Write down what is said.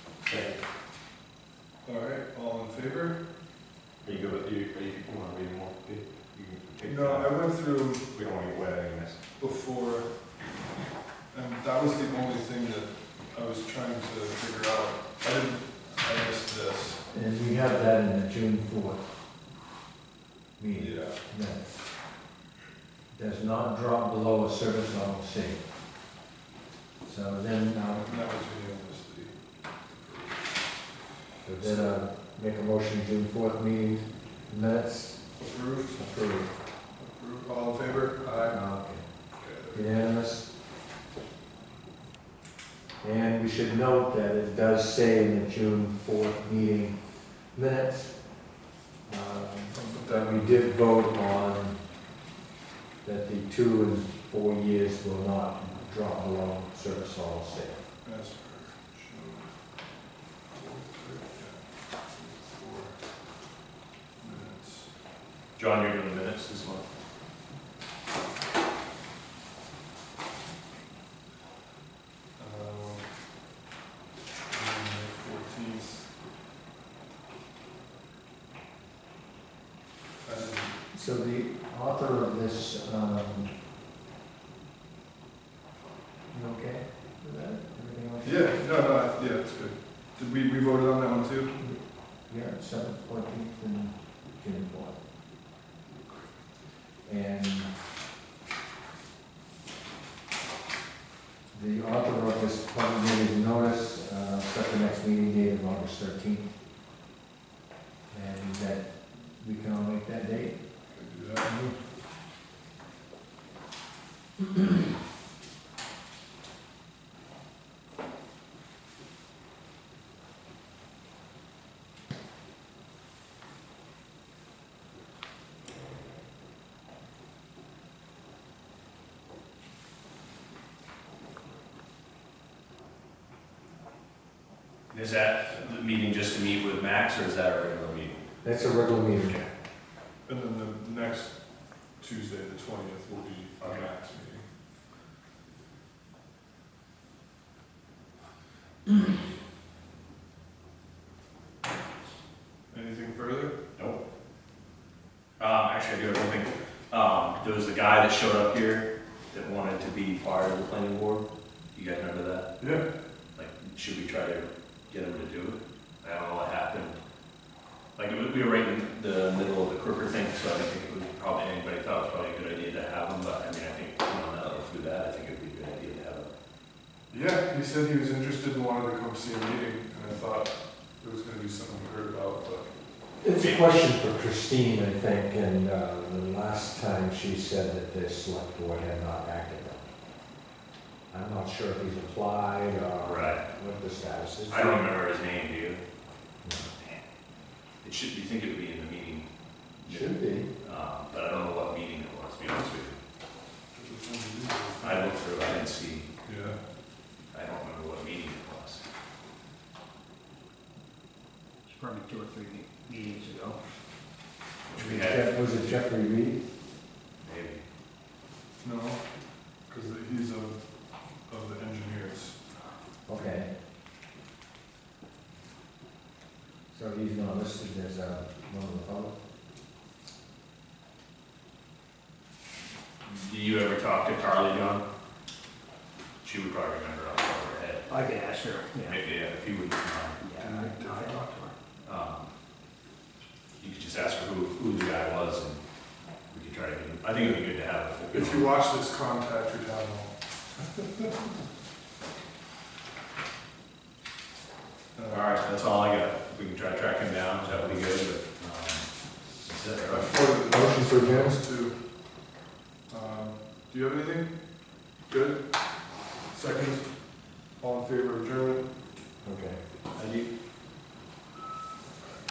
All right, all in favor? Are you good with, you, are you, want to read them all? You- you can take No, I them. went through We don't want to get wet on this. before, and that was the only thing that I was trying to figure out. I didn't, I missed this. And we have that in the June fourth meeting Yeah. minutes. Does not drop below a service level C. So then, uh, And that was unanimously. then uh, make a motion, June fourth meeting minutes Approved, approved. approved, all in favor? Aye. Okay. Okay. Unanimous. And we should note that it does say in the June 4th meeting minutes um, that we did vote on that the two and four years will not drop below service level state. As per June fourth, yeah, four minutes. John, you're doing the minutes this month. Fourteenth. So the author of this, um, you okay with that? Everything okay? Yeah, no, no, yeah, it's good. Did we, we voted on that one too? Yeah, seventh, fourteenth, and June fourth. And the author of this public meeting notice, uh, set the next meeting date of August thirteenth. And that, we can all make that date. Could do that. Is that the meeting just to meet with Max, or is that a regular meeting? That's a regular meeting. And then the next Tuesday, the twentieth, will be our next meeting. Anything further? Um, actually, I do have one thing. Um, there was the guy that showed up here that wanted to be part of the planning board. You guys remember that? Yeah. Like, should we try to get him to do it? I don't know what happened. Like, it was, we were right in the middle of the Crooker thing, so I don't think it was probably, anybody thought it was probably a good idea to have him, but I mean, I think, you know, now that we do that, I think it'd be a good idea to have him. Yeah, he said he was interested and wanted to come see a meeting, and I thought it was gonna be something we heard about, but. It's a question for Christine, I think, and, uh, the last time she said that the select board had not acted on it. I'm not sure if he's applied or. Right. What the status is. I don't remember his name, do you? No. Man. It should, you think it would be in the meeting? Should be. Um, but I don't know what meeting it was, to be honest with you. I looked through, I didn't see, Yeah. I don't remember what meeting it was. It's probably two or three me- meetings ago. Which we had, Was it Jeffrey Reed? maybe. No, because he's of, of the engineers. Okay. So he's not listed as, uh, one of the public? Do you ever talk to Carly, John? She would probably remember off the top of her head. I could ask her, yeah. Maybe, yeah, if you would, um, Yeah, I, I talked to her. um, you could just ask her who, who the guy was and we could try to, get him- I think it would be good to have. a full- If you watch this, contact your town hall. All right, that's all I got. If we can try to track him down, that would be good, but, um, that's it, I right? forwarded the Motion for adjournment? to, um, do you have anything?